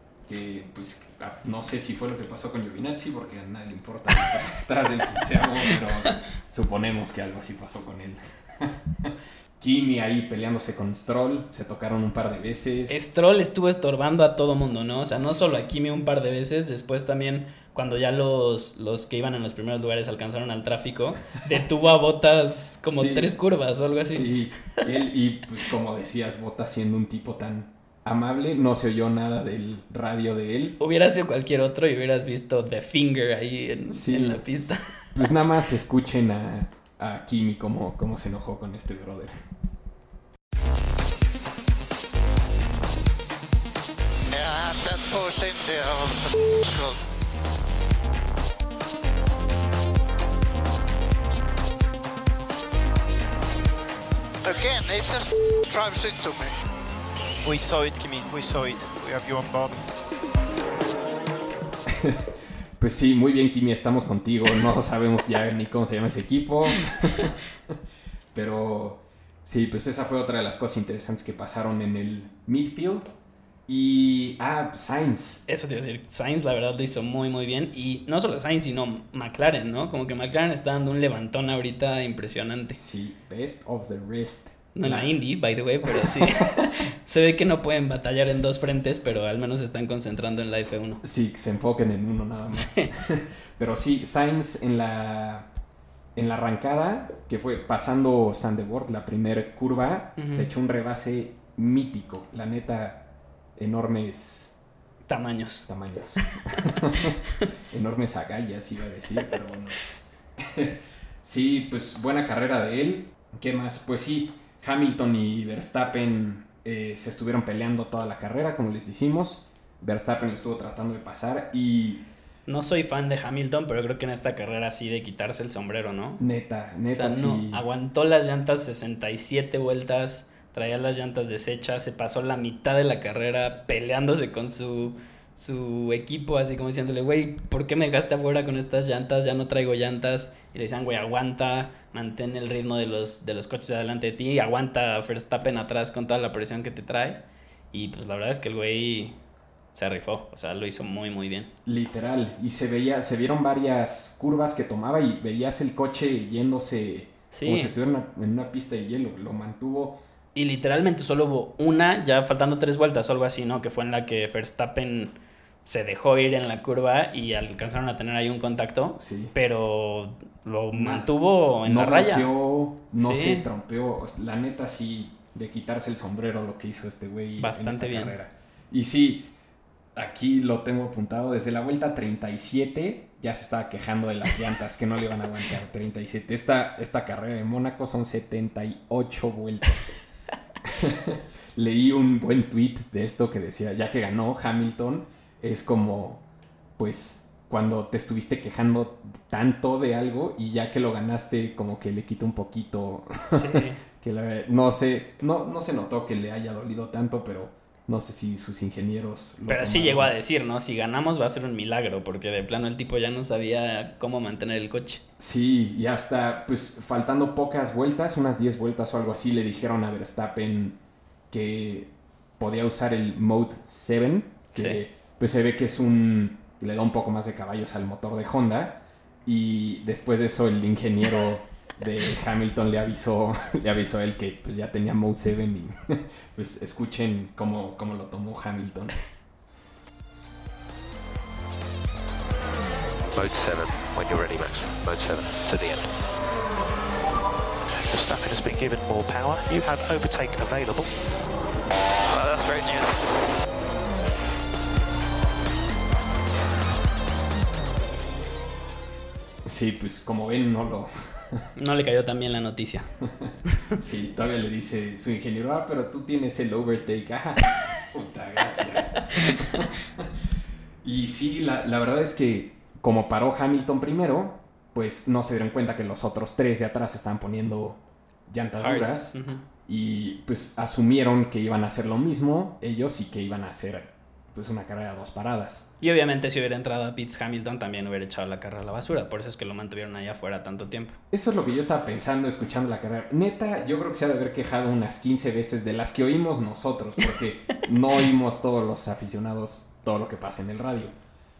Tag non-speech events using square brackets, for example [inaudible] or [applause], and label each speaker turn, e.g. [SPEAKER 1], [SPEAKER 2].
[SPEAKER 1] Que, pues, no sé si fue lo que pasó con Giovinazzi, porque a nadie le importa lo que pasa [laughs] detrás del quinceavo, pero [laughs] suponemos que algo así pasó con él. [laughs] Kimi ahí peleándose con Stroll, se tocaron un par de veces.
[SPEAKER 2] Stroll estuvo estorbando a todo mundo, ¿no? O sea, no solo a Kimi un par de veces, después también cuando ya los, los que iban en los primeros lugares alcanzaron al tráfico, [laughs] detuvo a Botas como
[SPEAKER 1] Sí.
[SPEAKER 2] tres curvas o algo así.
[SPEAKER 1] Sí, él, y pues como decías, Bota siendo un tipo tan amable, no se oyó nada del radio de él.
[SPEAKER 2] Hubiera sido cualquier otro y hubieras visto The Finger ahí en,
[SPEAKER 1] Sí.
[SPEAKER 2] en la pista.
[SPEAKER 1] Pues nada más escuchen a, a Kimi cómo, cómo se enojó con este brother.
[SPEAKER 3] Again, it just drives into me.
[SPEAKER 4] We saw it, Kimi. We saw it. We have you on board. [laughs]
[SPEAKER 1] Pues sí, muy bien Kimi, estamos contigo. No [laughs] sabemos ya ni cómo se llama ese equipo. [laughs] Pero sí, pues esa fue otra de las cosas interesantes que pasaron en el midfield. Y, ah, Sainz.
[SPEAKER 2] Eso te iba a decir, Sainz la verdad lo hizo muy muy bien y no solo Sainz sino McLaren, ¿no? Como que McLaren está dando un levantón ahorita impresionante.
[SPEAKER 1] Sí, best of the rest.
[SPEAKER 2] No en la Indy, by the way, pero sí. [laughs] [laughs] Se ve que no pueden batallar en dos frentes, pero al menos se están concentrando en la F1.
[SPEAKER 1] Sí, que se enfoquen en uno nada más. [laughs] Pero sí, Sainz en la, en la arrancada, que fue pasando Sandeboard, la primera curva, se echó un rebase mítico. La neta, enormes
[SPEAKER 2] Tamaños.
[SPEAKER 1] tamaños. enormes agallas, iba a decir, pero bueno. sí, pues buena carrera de él. ¿Qué más? Pues sí, Hamilton y Verstappen eh, se estuvieron peleando toda la carrera, como les decimos. Verstappen lo estuvo tratando de pasar y
[SPEAKER 2] No soy fan de Hamilton, pero creo que en esta carrera sí de quitarse el sombrero, ¿no?
[SPEAKER 1] neta,
[SPEAKER 2] O
[SPEAKER 1] neta,
[SPEAKER 2] sea, no,
[SPEAKER 1] sí.
[SPEAKER 2] aguantó las llantas 67 vueltas, traía las llantas deshechas, se pasó la mitad de la carrera peleándose con su, su equipo, así como diciéndole, güey, ¿por qué me dejaste afuera con estas llantas? Ya no traigo llantas. Y le decían, güey, aguanta, mantén el ritmo de los, de los coches de delante de ti, aguanta Verstappen atrás con toda la presión que te trae. Y pues la verdad es que el güey se rifó, o sea, lo hizo muy, muy bien.
[SPEAKER 1] Literal. Y se veía, se vieron varias curvas que tomaba y veías el coche yéndose
[SPEAKER 2] Sí.
[SPEAKER 1] como si estuviera en una, en una pista de hielo. Lo mantuvo.
[SPEAKER 2] Y literalmente solo hubo una, ya faltando tres vueltas o algo así, ¿no? Que fue en la que Verstappen se dejó ir en la curva y alcanzaron a tener ahí un contacto,
[SPEAKER 1] Sí.
[SPEAKER 2] pero lo mantuvo en
[SPEAKER 1] no
[SPEAKER 2] la raya.
[SPEAKER 1] no
[SPEAKER 2] Sí.
[SPEAKER 1] se trompeó. La neta, sí, de quitarse el sombrero lo que hizo este güey en
[SPEAKER 2] Bastante
[SPEAKER 1] esta
[SPEAKER 2] bien.
[SPEAKER 1] carrera. Y sí, aquí lo tengo apuntado. Desde la vuelta 37 ya se estaba quejando de las llantas que no le iban a aguantar. [laughs] 37. Esta, esta carrera de Mónaco son 78 vueltas. [laughs] [laughs] Leí un buen tweet de esto que decía, ya que ganó Hamilton, es como, pues, cuando te estuviste quejando tanto de algo y ya que lo ganaste, como que le quita un poquito,
[SPEAKER 2] Sí. [laughs]
[SPEAKER 1] que la- no sé, no, no se notó que le haya dolido tanto, pero no sé si sus ingenieros... lo
[SPEAKER 2] Pero sí llegó a decir, ¿no? Si ganamos va a ser un milagro, porque de plano el tipo ya no sabía cómo mantener el coche.
[SPEAKER 1] Sí, y hasta, pues, faltando pocas vueltas, unas 10 vueltas o algo así, le dijeron a Verstappen que podía usar el Mode 7, que
[SPEAKER 2] Sí.
[SPEAKER 1] Pues se ve que es un... le da un poco más de caballos al motor de Honda, y después de eso el ingeniero de [laughs] Hamilton le avisó, le avisó a él que pues ya tenía Mode 7 y [laughs] pues escuchen cómo, cómo lo tomó Hamilton.
[SPEAKER 5] Mode 7, when you're ready, Max. Mode 7, to the end.
[SPEAKER 6] Verstappen has been given more power. You have overtake available.
[SPEAKER 4] Oh, that's great news.
[SPEAKER 1] Sí, pues como ven no lo...
[SPEAKER 2] No le cayó tan bien la noticia. [laughs]
[SPEAKER 1] Sí, todavía le dice su ingeniero, ah, pero tú tienes el overtake. Ajá. Puta, gracias. [laughs] y sí, la, la verdad es que como paró Hamilton primero, pues no se dieron cuenta que los otros tres de atrás estaban poniendo llantas duras y pues asumieron que iban a hacer lo mismo ellos y que iban a hacer pues una carrera a dos paradas.
[SPEAKER 2] Y obviamente si hubiera entrado a Pitts Hamilton también hubiera echado la carrera a la basura. Por eso es que lo mantuvieron ahí afuera tanto tiempo.
[SPEAKER 1] Eso es lo que yo estaba pensando escuchando la carrera. Neta, yo creo que se ha de haber quejado unas 15 veces de las que oímos nosotros, porque [laughs] no oímos todos los aficionados todo lo que pasa en el radio.